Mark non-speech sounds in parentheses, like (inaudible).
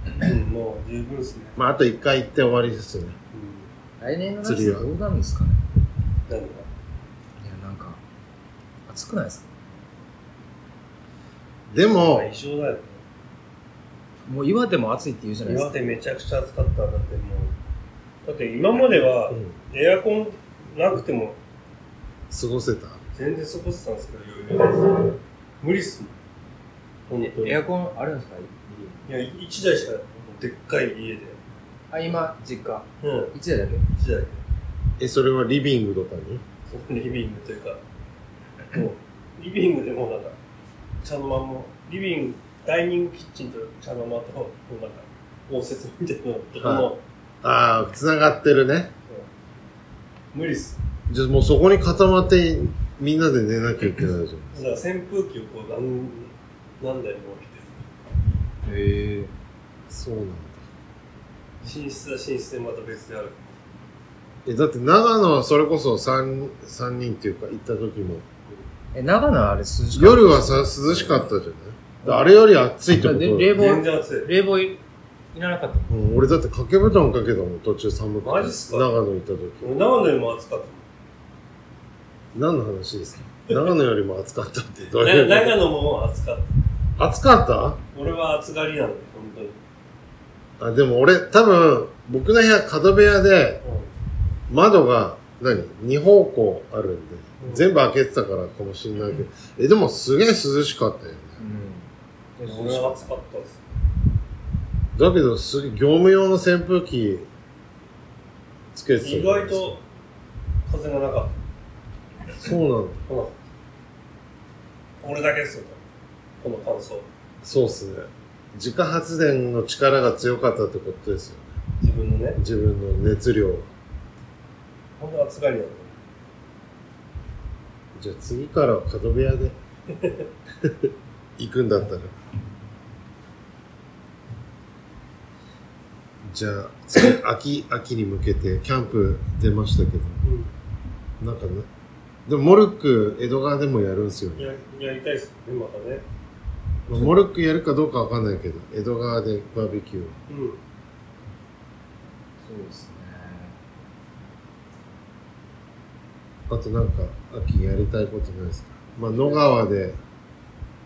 じ。うん、もう十分ですね。まああと一回行って終わりですね。うん。来年の夏釣りはどうなるんですかね何がいや、なんか、暑くないですかでも、異常だよね。もう岩手も暑いって言うじゃないです岩か。手めちゃくちゃ暑かった。だってもう、だって今まではうんエアコンなくても過ごせた。全然過ごしてたんですけど、余裕で無理っすもん。本当に。いエアコンあるんですかや、一台しかない。でっかい家で。あ、今、実家。うん、一台だけ。一台で。え、それはリビングとかにそこにリビングというか、もう、リビングでもうなんか、茶の間も、リビング、ダイニングキッチンと茶の間と、もうなんか、応接みたいなのとかも、ああ、繋がってるね。無理っす。じゃあもうそこに固まってみんなで寝なきゃいけないじゃん。だから扇風機をこう何何台も置いてへえ。そうなんだ。寝室は寝室でまた別であるえ、だって長野はそれこそ三、三人っていうか行った時も、え、長野はあれ涼しかった夜はさ、涼しかったじゃないであれより暑いってことだ冷よ、全房、然暑い冷房いらなかった。うん、俺だって掛け布団かけたもん、途中寒くて。マジっすか長野行った時。俺長野よりも暑かっ何の話ですか長野よりも暑かったってたどうな (laughs) いうこと長野も暑かっ暑かた俺は暑がりなんで本当に、ったあ、でも俺、多分、僕の部屋、角部屋で、窓が、何二方向あるんで、うん全部開けてたからかもしれないけど、え、でもすげえ涼しかったよね。うん。俺は暑かったですだけど、す業務用の扇風機、つけてたよ意外と風がなかっそうなの。た来なかった俺だけですよこの感想そうっすね。自家発電の力が強かったってことですよね。自分のね自分の熱量は。本当暑がりなんでじゃあ次からは角部屋で行くんだったら。じゃあ次、秋、秋に向けてキャンプ出ましたけど、なんかね、でもモルック、江戸川でもやるんすようんね。ややりたいですねまたねまあモルックやるかどうかわかんないけど、江戸川でバーベキューを。うんそうですね。あとなんか、秋やりたいことないですかまあ、野川で、